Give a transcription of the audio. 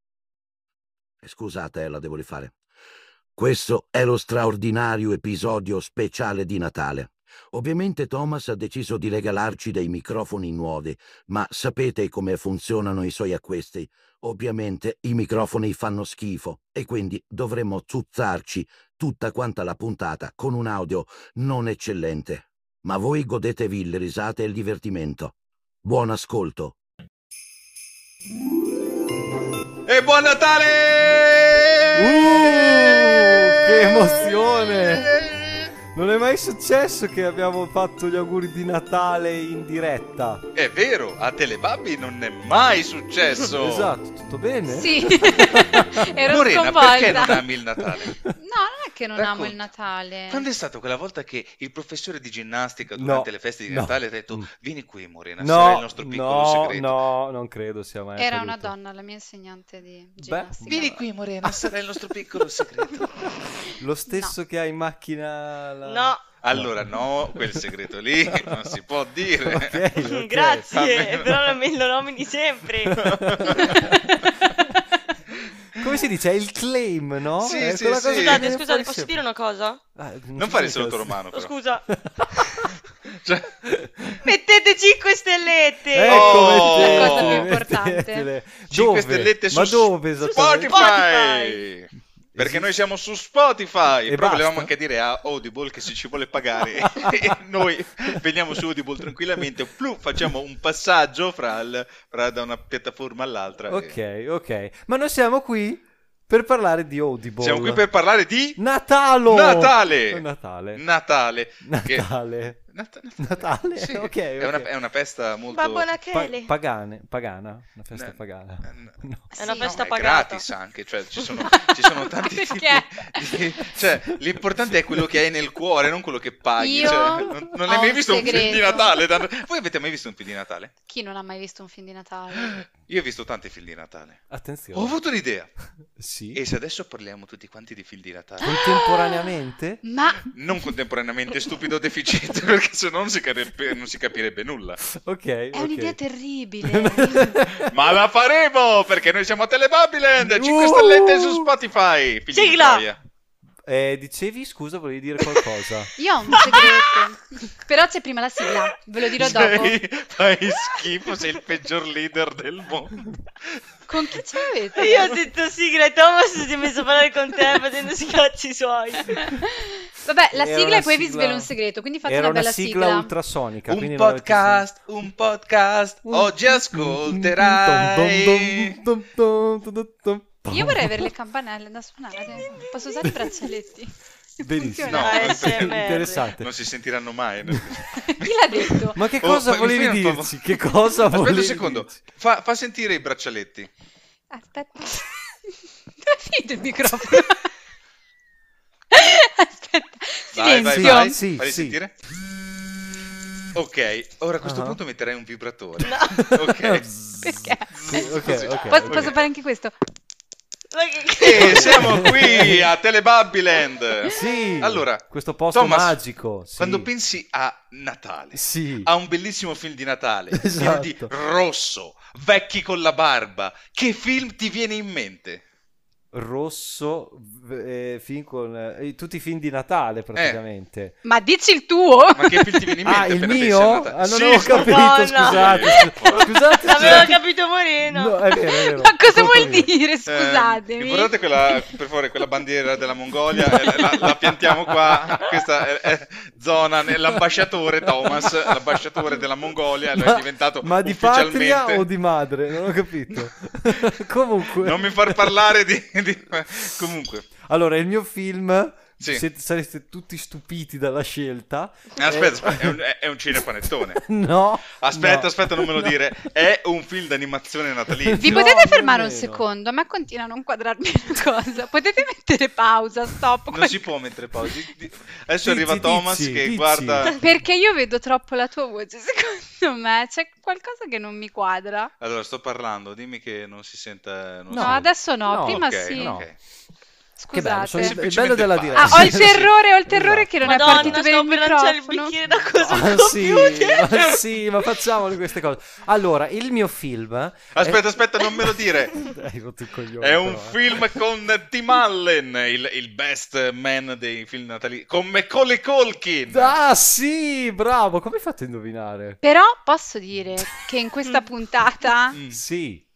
Scusate, eh, la devo rifare. Questo è lo straordinario episodio speciale di Natale. Ovviamente Thomas ha deciso di regalarci dei microfoni nuovi, ma sapete come funzionano i suoi acquisti. Ovviamente i microfoni fanno schifo e quindi dovremmo zuzzarci tutta quanta la puntata con un audio non eccellente. Ma voi godetevi le risate e il divertimento. Buon ascolto. E buon Natale! Uh, che emozione! Non è mai successo che abbiamo fatto gli auguri di Natale in diretta. È vero, a Telebabbi non è mai successo. Esatto, tutto bene? Sì, ero Morena, sconvolta. perché non ami il Natale? No, non è che non amo Racconta. il Natale. Quando è stato quella volta che il professore di ginnastica No, durante le feste di no. Natale ha Mm. detto vieni qui Morena, sarà No, il nostro piccolo no, segreto. no, non credo sia mai Era accaduto. una donna, la mia insegnante di Beh, ginnastica. Vieni qui Morena, sarà il nostro piccolo segreto. Lo stesso che ha in macchina la... No, Allora no, quel segreto lì non si può dire. Ok, ok. Va grazie, bene. però non me lo nomini sempre. Come si dice? È il claim, no? Sì, È sì, quella sì. cosa che Scusate, viene scusate, fuori posso sempre. dire una cosa? Ah, Non si fare il dice saluto così. romano però. Scusa, Cioè, mettete 5 stellette. Ecco, Oh! mettete, La cosa più importante. mettetele. 5 Dove? stellette su Ma dove esattamente? Spotify. Perché Esiste? noi siamo su Spotify, E però volevamo basta? anche dire a Audible che se ci vuole pagare e noi veniamo su Audible tranquillamente, plu, facciamo un passaggio fra, il- fra da una piattaforma all'altra. e- Ok, ok. Ma noi siamo qui per parlare di Audible. Siamo qui per parlare di Natalo! Natale! Natale. Natale. che- Natale. Nat- Natale? Sì, Ok, È, ok. una, è una festa molto... Oh, Babbo Pa- Nachele. pagane, pagana, una festa No, pagana. no. No. È una Sì. festa è pagata. gratis anche, cioè ci sono, ci sono tanti tipi Perché? di- Cioè, l'importante è quello che hai nel cuore, non quello che paghi. Io cioè, non, non hai ho mai un visto un film di segreto. Natale? Dan- Voi avete mai visto un film di Natale? Chi non ha mai visto un film di Natale? Io ho visto tanti film di Natale. Attenzione. Ho avuto un'idea. Sì. E se adesso parliamo tutti quanti di film di Natale? Contemporaneamente? Ma Non contemporaneamente, stupido deficit, perché se no non si, capirebbe, non si capirebbe nulla. Ok. È è un'idea terribile. Ma la faremo, perché noi siamo a Telebabiland, 5 Uh! stellette su Spotify. figli di Sigla! troia. eh, dicevi, scusa, volevi dire qualcosa. Io ho un segreto. Però c'è prima la sigla, ve lo dirò dopo. Sei- Fai schifo, sei il peggior leader del mondo. Con chi ce E Io ho l'avete? detto sigla e Thomas si è messo a parlare con te facendo i cazzi suoi. Vabbè, la Era sigla una e poi vi sigla- svelo un segreto, quindi fate Era una bella sigla, sigla. ultrasonica. Un quindi non avete Mm, sentito. podcast, un podcast, oggi ascolterai. Io vorrei avere le campanelle da suonare. Posso usare i braccialetti? Benissimo. No, Funziona? ASMR. Interessante. Non si sentiranno mai. eh. Chi l'ha detto? Ma che Oh, cosa fai- volevi fai un favore. dirci? Che cosa Aspetta volevi un secondo, dirci? fa, fa sentire i braccialetti. Aspetta. Dove è finito il microfono? Aspetta. Vai, vai, Silenzio. vai. Sì, Fai sì. sentire. Ok, ora a questo Ah. punto metterei un vibratore. Ok. Perché? Eh, Sì, ok, ok. Posso, ok. posso fare anche questo? Ma che- E siamo qui a Telebabiland. Sì. Allora, questo posto Thomas, magico. sì. Quando Ah. pensi a Natale, Sì. ha un bellissimo film di Natale, pieno Esatto. di rosso, vecchi con la barba. Che film ti viene in mente? Rosso, v- eh, film con, eh, tutti i film di Natale praticamente. Ma dici il tuo! Ma che film ti viene Eh, in mente? Ah, il appena pensi mio? a Ah, Natale? non Sì, avevo capito, Oh, Madonna. scusate. Scusate, L'aveva scusate. capito Moreno. No, è vero, è vero. Ma cosa Colpa vuol mia. dire? Eh, Scusatemi. guardate quella, per favore, quella bandiera della Mongolia, eh, la, la- la piantiamo qua, questa è, è zona, nell'ambasciatore Thomas, l'ambasciatore della Mongolia, lo è Ma- diventato Ma di ufficialmente... patria o di madre? Non ho capito. Comunque. Non mi far parlare di... di- Comunque, Allora, il mio film... Sì. siete- sareste tutti stupiti dalla scelta. aspetta, Eh, aspetta, è un, è- è un cinepanettone. No. Aspetta, no, aspetta, non me lo no. dire. È un film d'animazione natalizio. Vi No, potete non fermare un meno. secondo? A me continua a non quadrarmi una cosa. Potete mettere pausa, stop. Non si può mettere pausa. Di- di- Adesso Dici, arriva Thomas dici, che dici. guarda. Perché io vedo troppo la tua voce, secondo me. C'è qualcosa che non mi quadra. Allora, sto parlando, dimmi che non si sente. Non No, si- adesso no, No, prima ok, sì. no. ok. Scusate. Che bello, sono il, Ci- il ci bello mette della il diretta. Ah, ho il Sì, sì, sì. terrore, ho il terrore che non è Madonna, partito per sto il per lanciare il microfono. bicchiere da cosa Ah, sul sì, computer. ah, sì, ma facciamole queste cose. Allora, il mio film. Aspetta, aspetta, non me lo dire. Hai rotto il coglione, È un Eh. però, eh. film con Tim Allen, il, il best man dei film natalizi, con Macaulay Colkin. Ah, sì, bravo. Come hai fatto a indovinare? Però posso dire che in questa puntata Mm. Sì,